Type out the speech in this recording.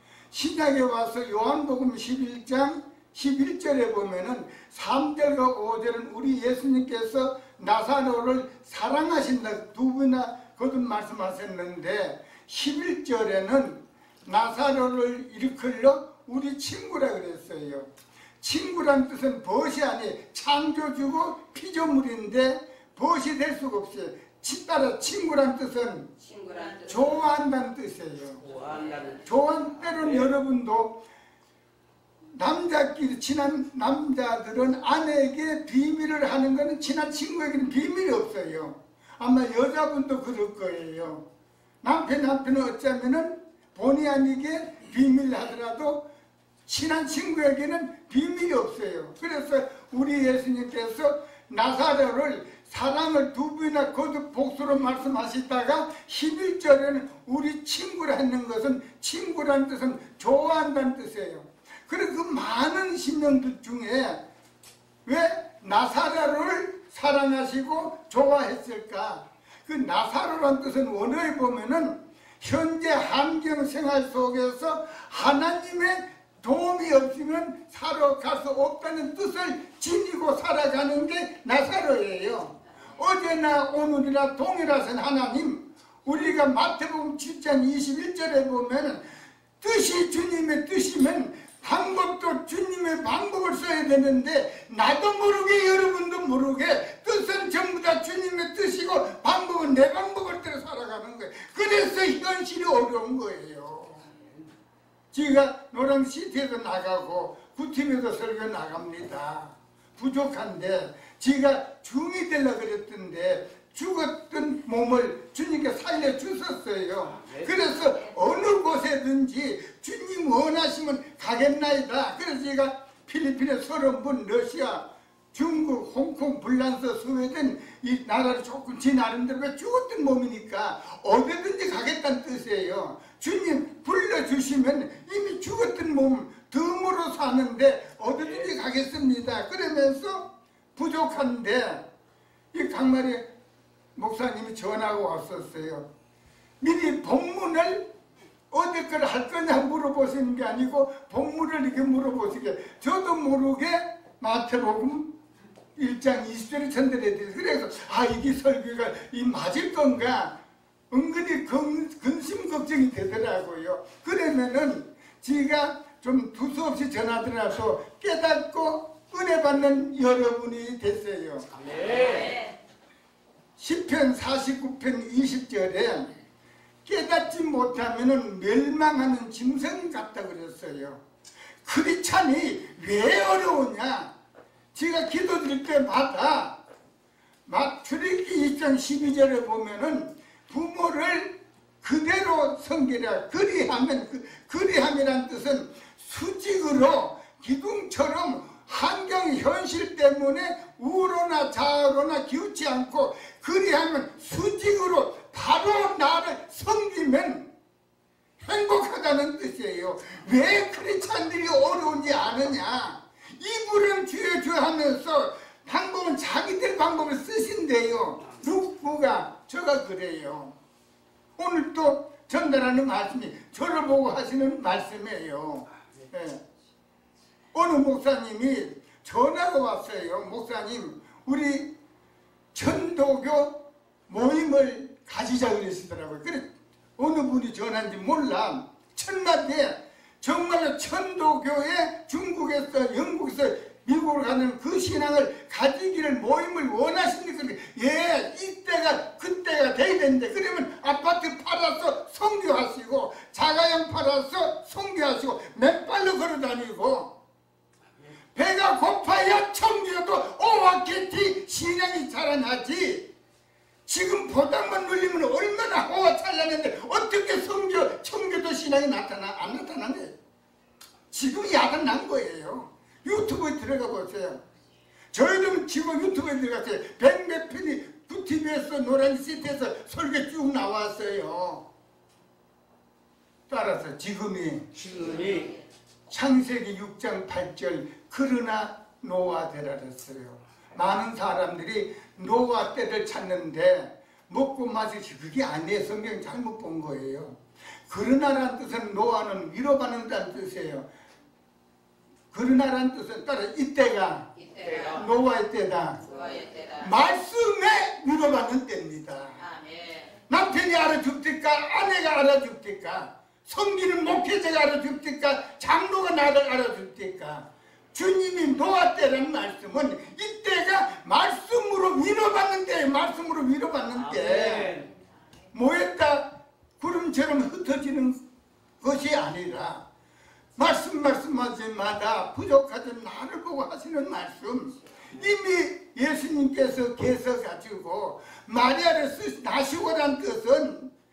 신약에 와서 요한복음 11장 11절에 보면은 3절과 5절은 우리 예수님께서 나사로를 사랑하신다 두 분이나 거듭 말씀하셨는데 11절에는 나사로를 일으키려 우리 친구라 그랬어요. 친구란 뜻은 벗이 아니 창조주고 피조물인데 벗이 될 수가 없어요. 치- 따라 친구란 뜻은 친구란 좋아한다는 뜻이에요. 좋아한다는 좋아한 때는 여러분도 남자끼리 친한 남자들은 아내에게 비밀을 하는 것은 친한 친구에게는 비밀이 없어요. 아마 여자분도 그럴 거예요. 남편 남편은 어쩌면은 본의 아니게 비밀 하더라도 친한 친구에게는 비밀이 없어요. 그래서 우리 예수님께서 나사로를 사랑을 두 번이나 거듭 복수로 말씀하시다가 11절에는 우리 친구라 했는 것은 친구란 뜻은 좋아한다는 뜻이에요. 그래서 그 많은 신명들 중에 사랑하시고 좋아했을까? 그 나사로란 뜻은 원어에 보면은 현재 환경 생활 속에서 하나님의 도움이 없으면 살아갈 수 없다는 뜻을 지니고 살아가는 게 나사로예요. 어제나 오늘이나 동일하신 하나님, 우리가 마태복음 7장 21절에 보면 뜻이 주님의 뜻이면 방법도 주님의 방법을 써야 되는데 나도 모르게 여러분도 모르게 뜻은 전부 다 주님의 뜻이고 방법은 내 방법을 따라 살아가는 거예요. 그래서 현실이 어려운 거예요. 제가 노랑 시티에도 나가고 구팀에도 설교 나갑니다. 부족한데 제가 중이 되려 그랬던데 죽었던 몸을 주님께 살려주셨어요. 그래서 어느 곳에든지 주님 원하시면 가겠나이다. 그래서 제가 필리핀에 서른 분, 러시아, 중국, 홍콩, 불란서, 스웨덴 이 나라를 조금 지 나름대로 왜 죽었던 몸이니까 어디든지 가겠다는 뜻이에요. 주님 불러주시면 몸 덤으로 사는데 어디든지 가겠습니다. 그러면서 부족한데 이 강마리 목사님이 전화가 왔었어요. 미리 본문을 어디 걸 할 거냐 물어보시는 게 아니고 본문을 이렇게 물어보시게 저도 모르게 마태복음 1장 20절에 전달해 드려요. 그래서 아 이게 설교가 이 맞을 건가 은근히 근, 근심 걱정이 되더라고요. 그러면은 제가 좀 두서없이 전하더라도 깨닫고 은혜 받는 여러분이 됐어요. 네. 10편 49편 20절에 깨닫지 못하면 멸망하는 짐승 같다 그랬어요. 크리찬이 왜 어려우냐? 제가 기도드릴 때마다 막 출애기 2장 12절에 보면은 부모를 그대로 섬기라 그리하면 그, 그리함이란 뜻은 수직으로 기둥처럼 환경 현실 때문에 우로나 좌로나 기우지 않고 그리하면 수직으로 바로 나를 섬기면 행복하다는 뜻이에요. 왜 크리스찬들이 어려운지 아느냐? 이불은 주여 주여 하면서 방법은 자기들 방법을 쓰신대요. 누구가? 저가 그래요. 오늘 또 전달하는 말씀이 저를 보고 하시는 말씀이에요. 예. 어느 목사님이 전화가 왔어요. 목사님, 우리 천도교 모임을 가지자 그러시더라고요. 그래, 어느 분이 전화인지 몰라. 첫마디에 정말로 천도교에 중국에서 영국에서 미국으로 가는 그 신앙을 가지기를 모임을 원하십니까? 예, 이때가 그때가 돼야 되는데 그러면 아파트 팔아서 성교하시고 자가용 팔아서 성교하시고 맨발로 걸어다니고 배가 고파야 청교도 오와케티 신앙이 자라나지. 지금 보당만 눌리면 얼마나 호화 찬란한데 어떻게 성교 청교도 신앙이 나타나 안 나타나네 지금 야단 난 거예요 유튜브에 들어가 보세요 저희들은 지금 유튜브에 들어갔어요 백몇 편이 구TV에서 노란 시트에서 설교 쭉 나왔어요 따라서 지금이 지금이 창세기 6장 8절 그러나 노아 되라 그랬어요. 많은 사람들이 노아 때를 찾는데 먹고 마시지 그게 아니에요. 성경 잘못 본 거예요. 그러나라는 뜻은 노아는 위로받는다는 뜻이에요. 그러나라는 뜻은 따라 이때가 이때가 노아의 때다. 때다. 말씀에 위로받는 때입니다. 아멘. 남편이 알아줍니까? 아내가 알아줍니까? 섬기는 목회자가 알아줍니까? 장로가 나를 알아줍니까? 주님이 노았대라는 말씀은 이때가 말씀으로 위로받는 때, 말씀으로 위로받는 때 아멘. 뭐했다 구름처럼 흩어지는 것이 아니라 말씀 말씀하지마다 부족하던 나를 보고 하시는 말씀 이미 예수님께서 계셔가지고 마리아를 쓰 나시고란 뜻은